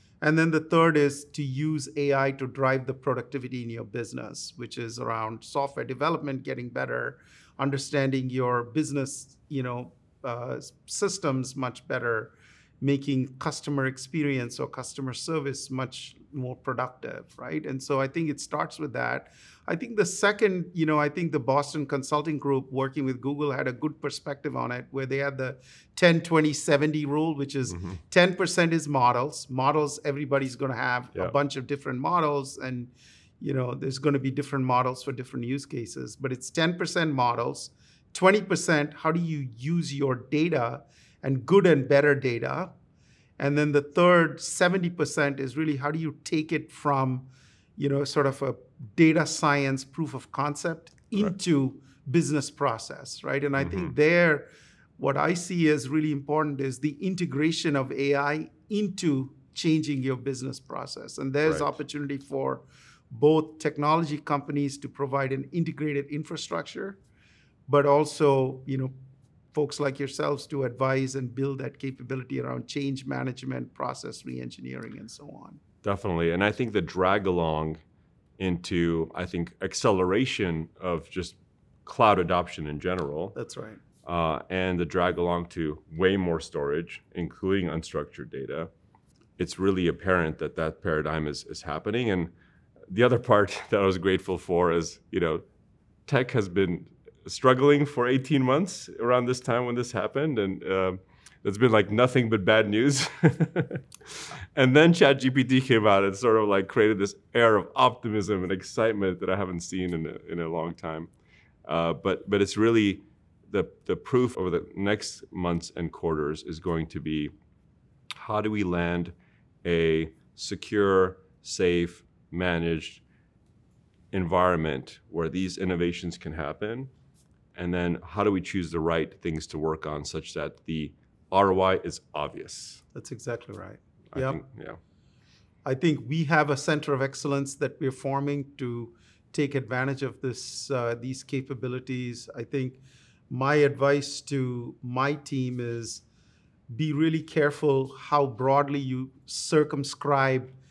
And then the third is to use AI to drive the productivity in your business, which is around software development getting better, understanding your business, you know, uh, systems much better, making customer experience or customer service much more productive, right? And so I think it starts with that. I think the second, you know, I think the Boston Consulting Group working with Google had a good perspective on it where they had the 10 20 70 rule, which is mm-hmm. 10% is models. Models, everybody's going to have Yeah. a bunch of different models and you know, there's going to be different models for different use cases, but it's 10% models. 20%, how do you use your data and good and better data? And then the third 70% is really how do you take it from, you know, sort of a data science proof of concept into business process, right? And I think mm-hmm. there, what I see as really important is the integration of AI into changing your business process. And there's Right. opportunity for both technology companies to provide an integrated infrastructure, but also, you know, folks like yourselves to advise and build that capability around change management, process reengineering, and so on. Definitely. And I think the drag along into, I think, acceleration of just cloud adoption in general, That's right. uh, and the drag along to way more storage, including unstructured data, it's really apparent that that paradigm is, is happening. And the other part that I was grateful for is, you know, tech has been struggling for 18 months around this time when this happened. And uh, it's been like nothing but bad news. and then ChatGPT came out and sort of like created this air of optimism and excitement that I haven't seen in a, in a long time. Uh, but but it's really the the proof over the next months and quarters is going to be how do we land a secure, safe, managed environment where these innovations can happen, and then how do we choose the right things to work on such that the ROI is obvious. That's exactly right. I Yep. think, yeah. I think we have a center of excellence that we're forming to take advantage of this uh, these capabilities. I think my advice to my team is be really careful how broadly you circumscribe